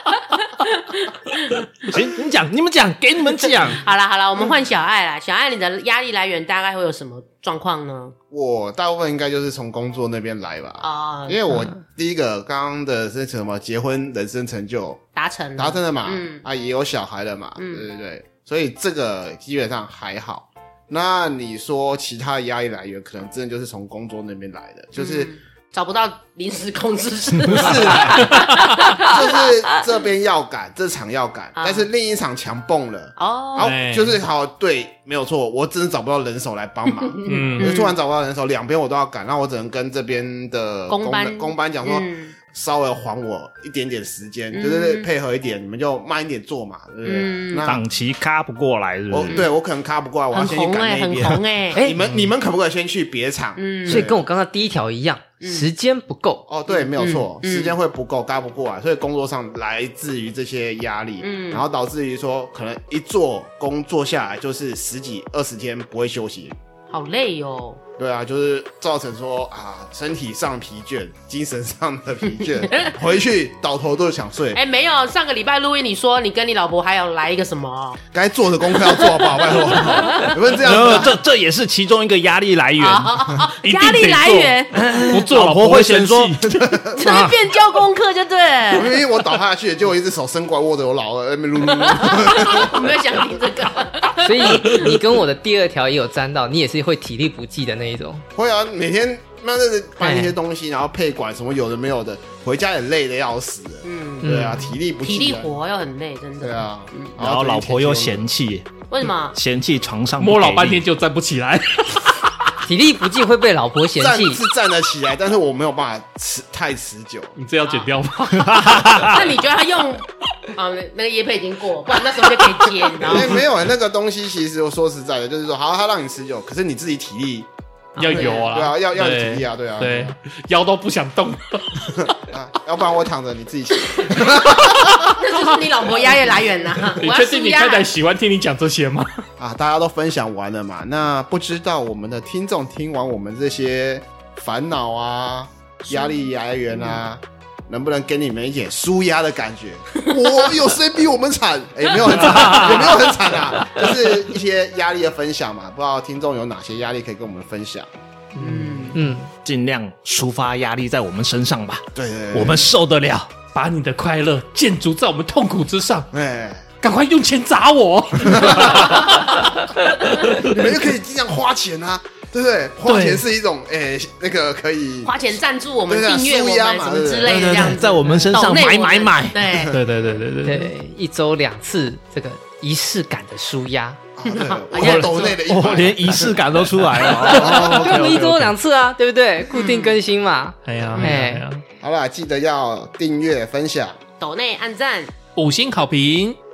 行，你讲你们讲给你们讲，好啦好啦，我们换小爱啦。小爱，你的压力来源大概会有什么状况呢？我大部分应该就是从工作那边来吧，啊、因为我第一个刚刚的是什么结婚人生成就达成了达成了嘛，嗯啊也有小孩了嘛，嗯对对对，所以这个基本上还好。那你说其他的压力来源，可能真的就是从工作那边来的，就是、嗯找不到临时工资是不 是啦，就是这边要赶，这场要赶，嗯啊但是另一场强蹦了，然哦，后哎就是好对，没有错，我真的找不到人手来帮忙，嗯 就突然找不到人手，两边我都要赶，那我只能跟这边的公班的公班讲说，嗯稍微还我一点点时间，嗯就是配合一点，你们就慢一点做嘛，对不对？嗯 那档期卡不过来是嗯我不是？对我可能卡不过来，我要很先去红哎、赶那很边。红哎、哎 你们你们可不可以先去别场？嗯， 所以跟我刚刚第一条一样，嗯时间不够。哦，对，没有错，嗯嗯时间会不够，赶不过来，所以工作上来自于这些压力，嗯然后导致于说，可能一做工做下来就是十几二十天不会休息，好累哦，对啊，就是造成说啊，身体上疲倦，精神上的疲 倦，回去倒头就想睡哎、，没有，上个礼拜录音你说你跟你老婆还有来一个什么？该做的功课要做好不好？拜 托，你们这样然后子啊这这也是其中一个压力来源，一定哦压力得来做源 不做老老婆婆会会先生说气，呃就是变交功课就对我了，明明我倒下去，结果一只手伸过来握着我老二，在那边噜噜噜。 我没有想听这个。所以你跟我的第二条也有沾到，你也是会体力不济的那一种。会啊，每天妈的搬一些东西，然后配管什么有的没有的，回家也累的要死。嗯，对啊，体力 不济体啊。力活又很累，真的。对啊，然后老婆又嫌弃，为什么？嫌弃床上不摸老给半力天，就站不起来。体力不济会被老婆嫌 站弃，是站得起来，但是我没有办法持太持久。你这要剪掉吗？ 那你觉得他用啊？那个叶配已经过，不然那时候就可以接，你知道 哎，吗？没有啊，那个东西其实我说实在的，就是说，好，他让你持久，可是你自己体力，要有啊，对啊，要要你对体力啊，对啊，对，腰都不想动。啊，要不然我躺着你自己起来。那就是你老婆压力来源呐、我 你要确定舒你压太。太喜欢听你讲这些 吗？啊，大家都分享完了嘛？那不知道我们的听众听完我们这些烦恼啊、压力来源啊，能不能给你们一点舒压的感觉？我有谁比我们惨？哎、没有很惨，也没有很惨啊，就是一些压力的分享嘛。不知道听众有哪些压力可以跟我们分享？嗯，嗯，尽量抒发压力在我们身上吧，对对对，我们受得了。把你的快乐建筑在我们痛苦之上，哎、赶快用钱砸我！你们就可以尽量花钱啊，对不对？花对钱是一种哎、那个可以花钱赞助我们对啊订阅我舒压们嘛啊什么之类的这样子，在我们身上抖内买我们买买。对， 对对对对对对，对，一周两次这个仪式感的舒 压，啊，对，我抖内的一啊哦，百，连仪式感都出来了。 哦对，我们一周两次啊，对不对？固定更新嘛。哎呀嗯哎呀哎呀，好啦，记得要订阅分享。抖内暗赞，五星好评，